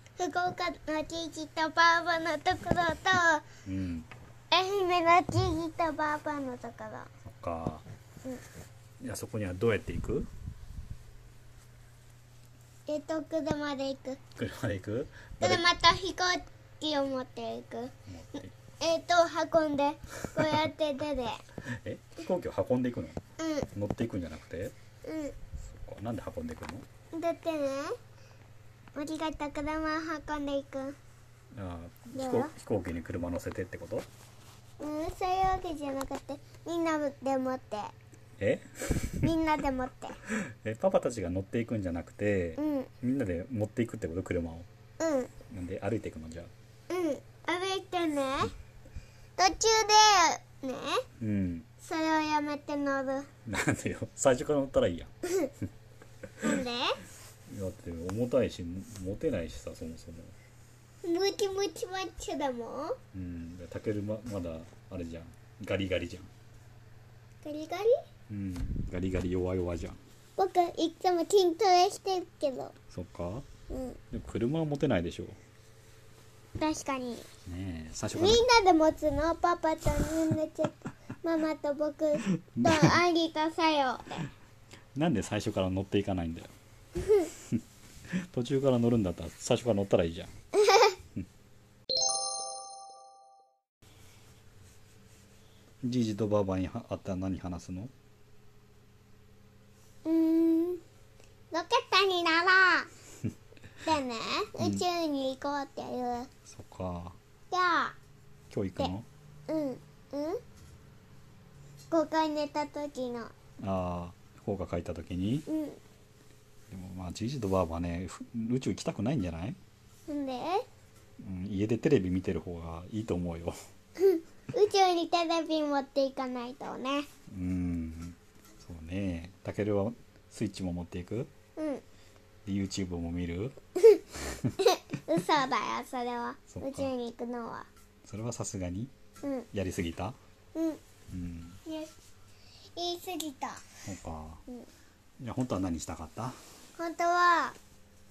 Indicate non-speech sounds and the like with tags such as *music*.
福岡の地域とバーバのところとうん愛媛の地域とバーバのところそっかいやそこにはどうやって行くえっと車で行く車で行く誰車と飛行機を持っていく持って行くえっと運んでこうやって出てえ飛行機を運んでいくのう乗っていくんじゃなくてんうんそっかなんで運んでいくのだってね間違った車を運んでいくあーだ飛よ行飛行機に車乗せてってことうんそういうわけじゃなくてみんなで持 *laughs* ってえみんなで持ってえパパたちが乗っていくんじゃなくてうんうんみんなで持っていくってこと車をうんなんで歩いていくのじゃあ歩いてね途中でねうんそれをやめて乗るなんでよ最初から乗ったらいいやんなんでだって重たいし持てないしさそもそもムチムチマッチョだもんうんたけるままだあれじゃんガリガリじゃんガリガリうんガリガリ弱々じゃん僕いつも筋トレしてるけどそっかうんでも車は持てないでしょ確かにねえ最初みからんなで持つのパパとみんなちょっとママと僕とアンリとさよでなんで最初から乗っていかないんだよ *laughs* 途中から乗るんだったら最初から乗ったらいいじゃん *laughs* じいじとばあばに会ったら何話すのうーんロケットにな *laughs* ろうでね宇宙に行こうっていうそっかじゃあ今日行くのうんうん5回寝た時のああ福岡帰った時にうんでもまあじいじとばあばねふ宇宙行きたくないんじゃない、なんでうん、家でテレビ見てる方がいいと思うよ宇宙にテレビ持っていかないとねうんそうねたけるはスイッチも持っていくうん *laughs* で YouTube も見る嘘嘘だよそれはそっか宇宙に行くのはそれはさすがにうんやりすぎたうんうんよし言い過ぎたそうかうんいや本当は何したかった本当は